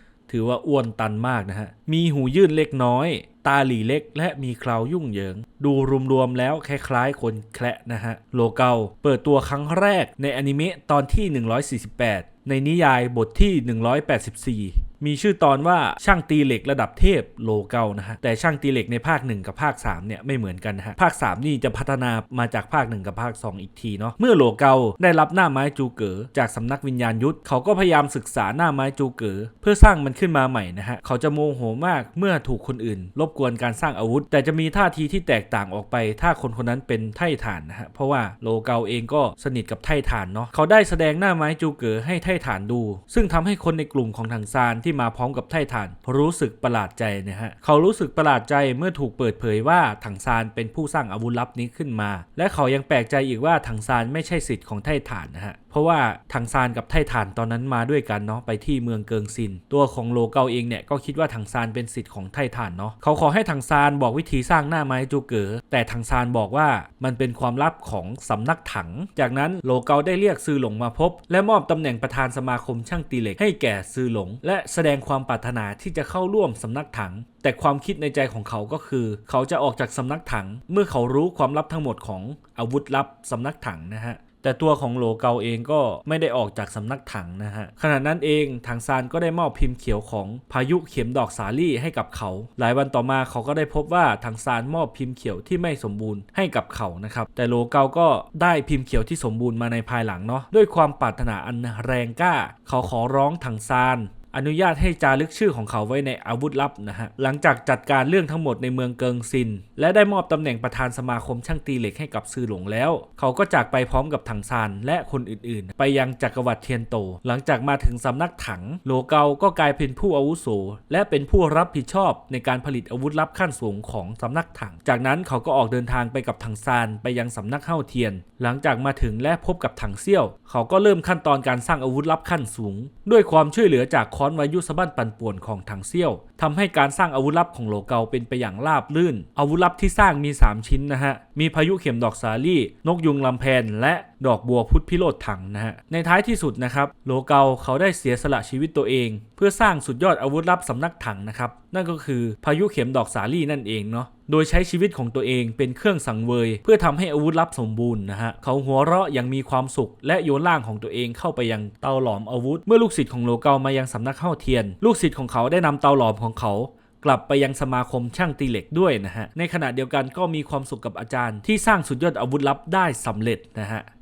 ถือว่าอ้วนตันมากนะฮะ มีหูยื่นเล็กน้อย ตาหลีเล็กและมีเคราวยุ่งเหยิง ดูรวมๆแล้วคล้ายๆคนแคระนะฮะ โลเกาเปิดตัวครั้งแรกในอนิเมะตอนที่ 148 ในนิยายบทที่ 184 มีชื่อตอนว่าช่างตีเหล็กระดับเทพโลเกานะฮะแต่ช่างตีเหล็กในภาค 1 กับภาค3เนี่ยไม่เหมือนกันนะฮะภาค 3 นี่จะพัฒนามาจากภาค 1 กับภาค 2 อีกทีเนาะเมื่อโลเกาได้รับหน้าไม้จูเก๋อจากสำนักวิญญาณยุทธเขาก็พยายามศึกษาหน้าไม้จูเก๋อเพื่อสร้างมันขึ้นมาใหม่นะฮะเขาจะโมโหมากเมื่อถูกคนอื่น รบกวนการสร้างอาวุธ แต่จะมีท่าทีที่แตกต่างออกไป ถ้าคนคนนั้นเป็นไถ่ฐานนะฮะเพราะว่าโลเกาเองก็สนิทกับไถ่ฐานเนาะเขาได้แสดงหน้าไม้จูเก๋อให้ไถ่ฐานดู ซึ่งทำให้คนในกลุ่มของทางซานทีมาพร้อมกับไททาน รู้สึกประหลาดใจนะฮะเขารู้สึกประหลาดใจเมื่อถูกเปิดเผยว่าถังซานเป็นผู้สร้างอาวุธลับนี้ขึ้นมา และเขายังแปลกใจอีกว่าถังซานไม่ใช่สิทธิ์ของไททานนะฮะเพราะว่าถังซานกับไถ่ฐานตอนนั้นมาด้วยกันเนาะไปที่เมืองเกิงซิน ตัวของโลเกาเองเนี่ยก็คิดว่าถังซานเป็นสิทธิ์ของไถ่ฐานเนาะเขาขอให้ถังซานบอกวิธีสร้างหน้าไม้จูเก๋อแต่ถังซานบอกว่ามันเป็นความลับของสำนักถัง จากนั้นโลเกาได้เรียกซือหลงมาพบ และมอบตำแหน่งประธานสมาคมช่างตีเหล็กให้แก่ซือหลง และแสดงความปรารถนาที่จะเข้าร่วมสำนักถังแต่ความคิดในใจของเขาก็คือ เขาจะออกจากสำนักถัง เมื่อเขารู้ความลับทั้งหมดของอาวุธลับสำนักถังนะฮะ แต่ตัวของโหลเกาเองก็ไม่ได้ออกจากสำนักถังนะฮะขณะนั้นเองถังซานก็ได้มอบพิมพ์เขียวของพายุเข็มดอกสาลี่ให้กับเขา หลายวันต่อมาเขาก็ได้พบว่าถังซานมอบพิมพ์เขียวที่ไม่สมบูรณ์ให้กับเขานะครับแต่โหลเกาก็ได้พิมพ์เขียวที่สมบูรณ์มาในภายหลังเนาะด้วยความปรารถนาอันแรงกล้า เขาขอร้องถังซาน อนุญาตให้จารึกชื่อของเขาไว้ในอาวุธลับนะฮะ หลังจากจัดการเรื่องทั้งหมดในเมืองเกิงซิน และได้มอบตำแหน่งประธานสมาคมช่างตีเหล็กให้กับซือหลงแล้ว เขาก็จากไปพร้อมกับถังซานและคนอื่นๆ ไปยังจักรวรรดิเทียนโต หลังจากมาถึงสำนักถังโลเกาก็กลายเป็นผู้อาวุโส และเป็นผู้รับผิดชอบในการผลิตอาวุธลับขั้นสูงของสำนักถัง จากนั้นเขาก็ออกเดินทางไปกับถังซานไปยังสำนักเฮ้าเทียน หลังจากมาถึงและพบกับถังเซี่ยว เขาก็เริ่มขั้นตอนการสร้างอาวุธลับขั้นสูง ด้วยความช่วยเหลือจากค้อนวายุสะบั้นปั่นป่วนของถังเซี่ยวทำให้การสร้างอาวุธลับของโลเกาเป็นไปอย่างราบรื่น อาวุธลับที่สร้างมี 3 ชิ้นนะฮะ มีพายุเข็มดอกสาลี่ นกยุงลำแพน และดอกบัวพุทธพิโรธถังนะฮะ ในท้ายที่สุดนะครับโลเกาเขาได้เสียสละชีวิตตัวเอง เพื่อสร้างสุดยอดอาวุธลับสำนักถังนะครับ นั่นก็คือพายุเข็มดอกสาลี่นั่นเองเนาะ โดยใช้ชีวิตของตัวเองเป็นเครื่องสังเวย เพื่อทำให้อาวุธลับสมบูรณ์นะฮะเขาหัวเราะอย่างมีความสุข และโยนร่างของตัวเองเข้าไปยังเตาหลอมอาวุธ เมื่อลูกศิษย์ของโลเกามายังสำนักเข้าเทียน ลูกศิษย์ของเขาได้นำเตาหลอมของเขากลับไปยังสมาคมช่างตีเหล็กด้วยนะฮะ ในขณะเดียวกันก็มีความสุขกับอาจารย์ ที่สร้างสุดยอดอาวุธลับได้สำเร็จนะฮะ